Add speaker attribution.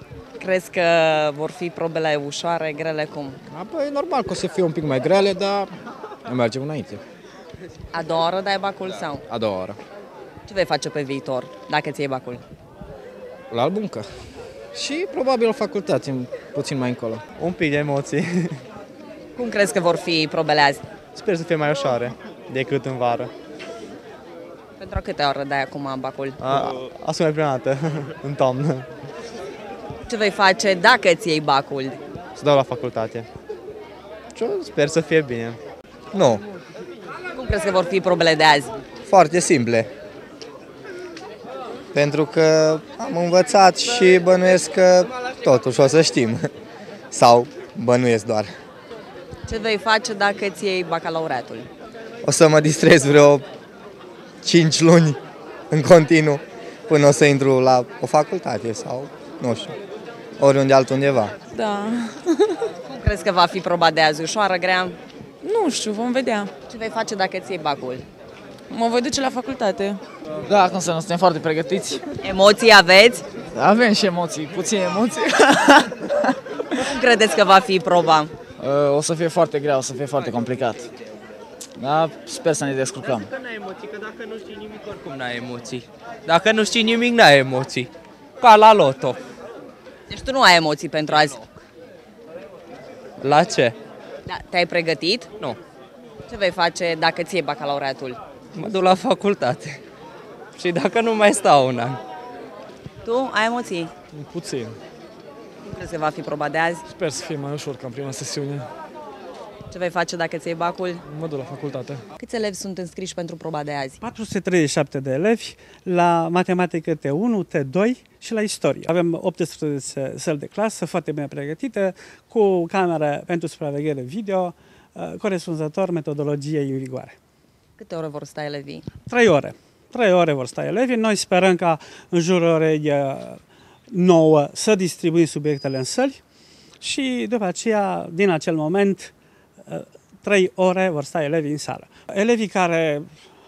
Speaker 1: Crezi că vor fi probele ușoare, grele, cum?
Speaker 2: Apoi, normal că o să fie un pic mai grele, dar mergem înainte.
Speaker 1: A doua oră dai bacul sau?
Speaker 2: A doua oră.
Speaker 1: Ce vei face pe viitor, dacă ți iei bacul?
Speaker 2: La albuncă. Și probabil o facultate, puțin mai încolo.
Speaker 3: Un pic de emoții.
Speaker 1: Cum crezi că vor fi probele azi?
Speaker 3: Sper să fie mai ușoare decât în vară.
Speaker 1: Pentru a câte ore dai acum bacul?
Speaker 3: A, asta mai prima dată, în toamnă.
Speaker 1: Ce vei face dacă ți iei bacul?
Speaker 3: Să dau la facultate. Și sper să fie bine.
Speaker 4: Nu,
Speaker 1: Cum crezi că vor fi probele de azi?
Speaker 4: foarte simple. Pentru că am învățat și bănuiesc că totuși o să știm. Sau bănuiesc doar.
Speaker 1: Ce vei face dacă ți iei bacalaureatul?
Speaker 4: O să mă distrez vreo 5 luni în continuu până o să intru la o facultate sau, nu știu, oriunde altundeva.
Speaker 5: Da.
Speaker 1: Cum crezi că va fi proba de azi? Ușoară, grea?
Speaker 5: Nu știu, vom vedea.
Speaker 1: Ce vei face dacă ți iei bacul?
Speaker 5: Mă voi duce la facultate.
Speaker 6: Da, cum să nu suntem foarte pregătiți.
Speaker 1: Emoții aveți?
Speaker 6: Avem și emoții, puține emoții.
Speaker 1: Cum credeți că va fi proba?
Speaker 6: Uh, o să fie foarte greu, o să fie foarte complicat. Da, sper să ne descurcăm.
Speaker 7: Că n-ai emoții, că dacă nu știi nimic, oricum n-ai emoții. Dacă nu știi nimic, n-ai emoții. Ca la loto.
Speaker 1: Deci tu nu ai emoții pentru azi.
Speaker 7: La ce?
Speaker 1: Da, te-ai pregătit?
Speaker 7: Nu.
Speaker 1: Ce vei face dacă ți iei bacalaureatul?
Speaker 7: Mă duc la facultate. Și dacă nu mai stau un an.
Speaker 1: Tu ai emoții?
Speaker 8: Puțin.
Speaker 1: Cum crezi că va fi proba de azi?
Speaker 8: Sper să fie mai ușor ca în prima sesiune.
Speaker 1: Ce vei face dacă ți iei bacul?
Speaker 8: Mă duc la facultate.
Speaker 1: Câți elevi sunt înscriși pentru proba de azi?
Speaker 9: 437 de elevi la matematică T1, T2 și la istorie. Avem 18 săli de clasă foarte bine pregătite, cu cameră pentru supraveghere video, uh, corespunzător metodologiei în vigoare.
Speaker 1: Câte ore vor sta elevii?
Speaker 9: Trei ore. Trei ore vor sta elevii. Noi sperăm ca în jurul orei 9 să distribuim subiectele în săli și după aceea, din acel moment, uh, trei ore vor sta elevii în sală. Elevii care,